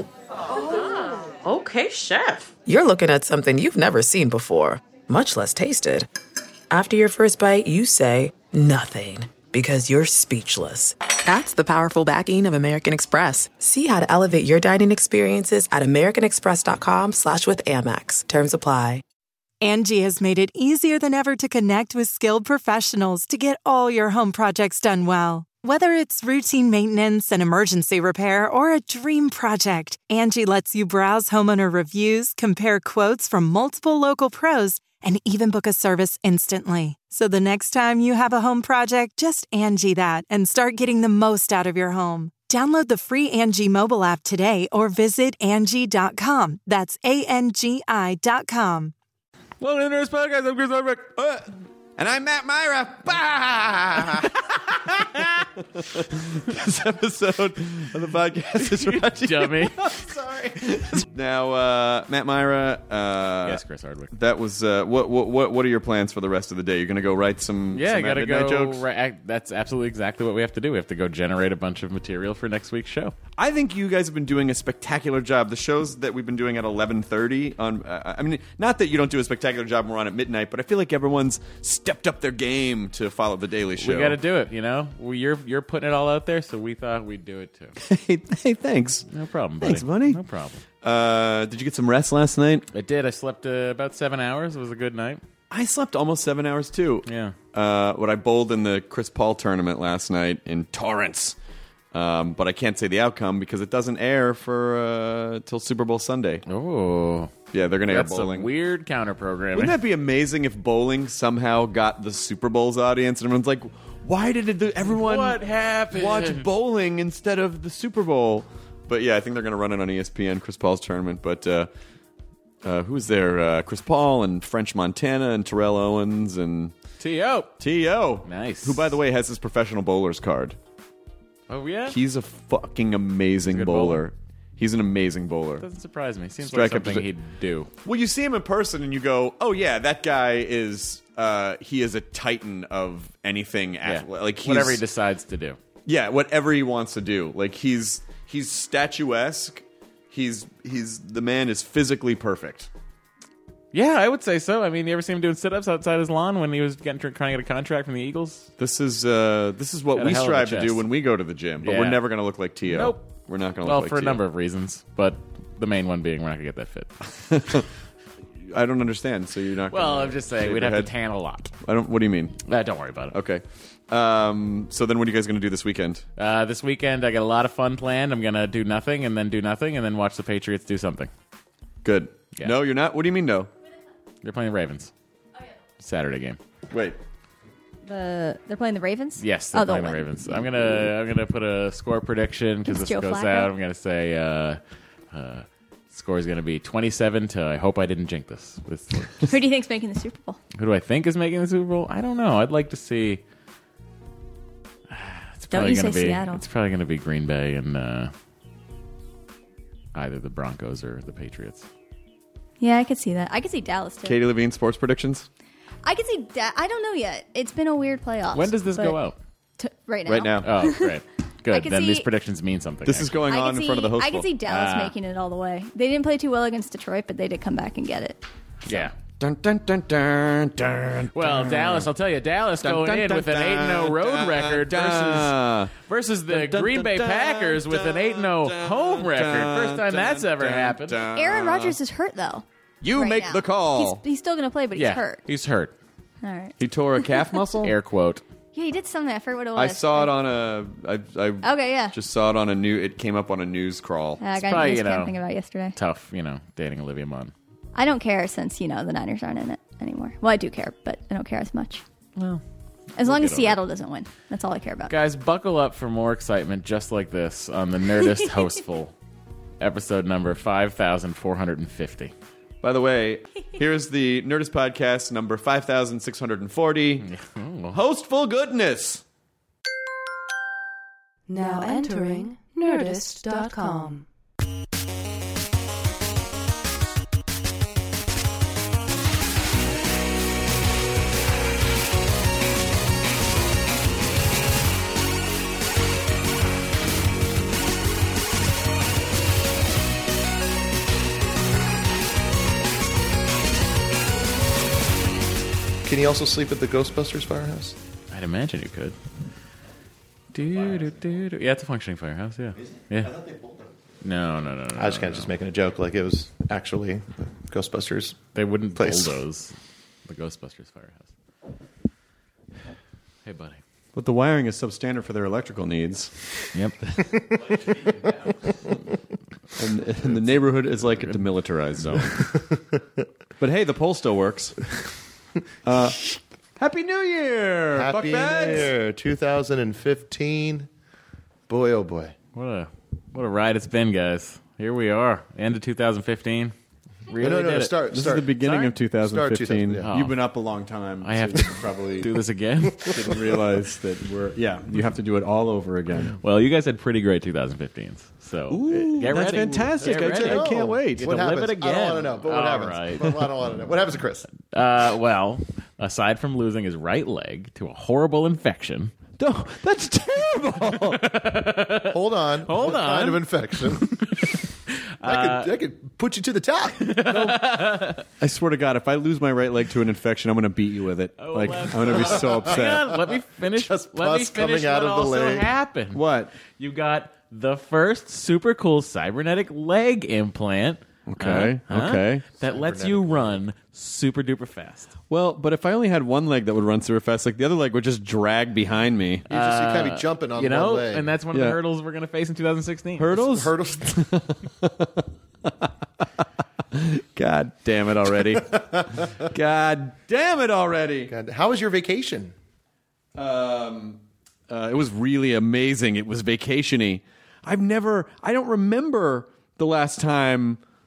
Okay, chef. You're looking at something you've never seen before, much less tasted. After your first bite, you say nothing because you're speechless. That's the powerful backing of American Express. See how to elevate your dining experiences at americanexpress.com slash with Amex. Terms apply. Angie has made it easier than ever to connect with skilled professionals to get all your home projects done well. Whether it's routine maintenance and emergency repair or a dream project, Angie lets you browse homeowner reviews, compare quotes from multiple local pros, and even book a service instantly. So the next time you have a home project, just Angie that and start getting the most out of your home. Download the free Angie mobile app today or visit Angie.com. That's A-N-G-I dot com. Well, in this podcast, I'm Chris Hardwick. Uh, and I'm Matt Myra. Bah! this episode of the podcast is brought to you- dummy. Sorry. Now, uh, Matt Myra. Uh, yes, Chris Hardwick. That was uh, what, what. What What are your plans for the rest of the day? You're gonna go write some. Yeah, some I gotta Matt go. Midnight jokes. Right, act- that's absolutely exactly what we have to do. We have to go generate a bunch of material for next week's show. I think you guys have been doing a spectacular job. The shows that we've been doing at 11:30 on uh, I mean not that you don't do a spectacular job when we're on at midnight, but I feel like everyone's stepped up their game to follow the Daily Show. We got to do it. You know, we, you're you're putting it all out there, so we thought we'd do it too. hey, hey, thanks. No problem, buddy. Thanks, buddy. No problem. Uh, did you get some rest last night? I did. I slept uh, about seven hours. It was a good night. I slept almost 7 hours too. Yeah. Uh, what I bowled in the Chris Paul tournament last night in Torrance. Um, but I can't say the outcome because it doesn't air for uh, till Super Bowl Sunday. Oh, Yeah, they're going to air that's bowling. some weird counter programming. Wouldn't that be amazing if bowling somehow got the Super Bowl's audience and everyone's like, why did it, everyone What happened?" watch bowling instead of the Super Bowl? But yeah, I think they're going to run it on E ESPN, Chris Paul's tournament. But uh, uh, who's there? Uh, Chris Paul and French Montana and Terrell Owens and T.O. T.O. Nice. Who, by the way, has his professional bowler's card. Oh yeah. He's a fucking amazing good bowler. bowler. He's an amazing bowler. Doesn't surprise me. Seems Strike like up something the- he'd do. Well, you see him in person and you go, "Oh yeah, that guy is uh, he is a titan of anything Yeah. athletic. Like he's, whatever he decides to do. yeah, whatever he wants to do. Like he's he's statuesque. He's he's the man is physically perfect. Yeah, I would say so. I mean, you ever see him doing sit-ups outside his lawn when he was getting trying to get a contract from the Eagles? This is uh, this is what Got a we hell of a strive to do chest. when we go to the gym, but we're Yeah. never going to look like Tio. Nope. We're not going to Well, look like for a Tio. number of reasons, but the main one being we're not gonna get that fit. I don't understand. So you're not Well, gonna I'm just saying shave we'd your have to head? tan a lot. I don't what do you mean? Uh, don't worry about it. Okay. Um, so then what are you guys going to do this weekend? Uh, this weekend I got a lot of fun planned. I'm gonna do nothing and then do nothing and then watch the Patriots do something. Good. Yeah. No, you're not. What do you mean no? They're playing the Ravens. Saturday game. Wait. The they're playing the Ravens. Yes, oh, they're playing the win. Ravens. I'm gonna I'm gonna put a score prediction because this Joe goes Flacco. out. I'm gonna say uh, uh, score is gonna be 27 to. I hope I didn't jinx this. this Who do you think's making the Super Bowl? Who do I think is making the Super Bowl? I don't know. I'd like to see. It's Don't probably you gonna say be, Seattle. It's probably going to be Green Bay and uh, either the Broncos or the Patriots. Yeah, I could see that. I could see Dallas too. Katie Levine sports predictions I could see. Da- I don't know yet. It's been a weird playoff. When does this go out? right now. right now. Oh, great. I Good. could Then these see- predictions mean something. eh? this is actually. going I on could in see, front of the host. I could see Dallas Ah. making it all the way. They didn't play too well against Detroit, but they did come back and get it. Yeah. Dun, dun, dun, dun, dun. Well, Dallas, I'll tell you, Dallas Dun, going dun, in dun, with an 8 0 dun, road dun, record dun. versus versus the Dun, dun, Green Bay dun, dun, Packers with an 8 0 dun, home dun, record. First time dun, that's ever dun, happened. dun. Aaron Ah. Rodgers is hurt though. You right make now. the call. He's, he's still going to play, but he's yeah. hurt. He's hurt. All right. He tore a calf muscle. Air quote. Yeah, he did something. I forget what it I was. saw it on a. I, I Okay, yeah. Just saw it on a new. It came up on a news crawl. Yeah, I got probably, a news you cam know, thing about yesterday. Tough, you know, dating Olivia Munn. I don't care since you know the Niners aren't in it anymore. Well, I do care, but I don't care as much. Well, As long as over it. Seattle doesn't win, that's all I care about. Guys, buckle up for more excitement just like this on the Nerdist Hostful, episode number 5450. By the way, here's the Nerdist podcast number five thousand six hundred and forty. Oh. Hostful goodness. Now entering Nerdist.com. Can you also sleep at the Ghostbusters firehouse? I'd imagine you could. Do, do, do, do. Yeah, it's a functioning firehouse. Yeah, yeah. No, no, no, no. I was kind of just making a joke, like it was actually the Ghostbusters. They wouldn't Place. bulldoze the Ghostbusters firehouse. Hey, buddy. But the wiring is substandard for their electrical needs, Yep. and, and the neighborhood is like a demilitarized zone. but hey, the poll still works. Uh, Happy New Year, Happy fuckbags! New Year, 2015. Boy, oh boy. what a what a ride it's been, guys. Here we are, end of 2015. Really no, no, did no. it. Start, This start. is the beginning Sorry? of 2015. 2000, yeah. Oh. You've been up a long time. I have so to you probably do this again. didn't realize that we're yeah. You have to do it all over again. well, you guys had pretty great 2015s, so uh, Ooh, get that's ready. fantastic. Get I- ready. I can't No. wait. What To live happens? it I don't again. want to know, but what All happens? right. But I don't want to know. What happens to Chris? Uh, well, aside from losing his right leg to a horrible infection, No, that's terrible. Hold on. Hold on. what Uh, kind of infection? I, could, I could put you to the top. I swear to God, if I lose my right leg to an infection, I'm going to beat you with it. like well. I'm going to be so Hang upset. on, let me finish. Just let me pus finish coming out what of the also leg. happened. What? You got the first super cool cybernetic leg implant. Uh, Okay, okay. That lets you run super duper fast. Well, but if I only had one leg that would run super fast, like the other leg would just drag behind me. You just you kind of be jumping on Uh, you know, one leg. and that's one of Yeah. the hurdles we're going to face in 2016. Hurdles? hurdles. God damn it already. God damn it already. God, how was your vacation? Um, uh, it was really amazing. It was vacationy. I've never, I don't remember the last time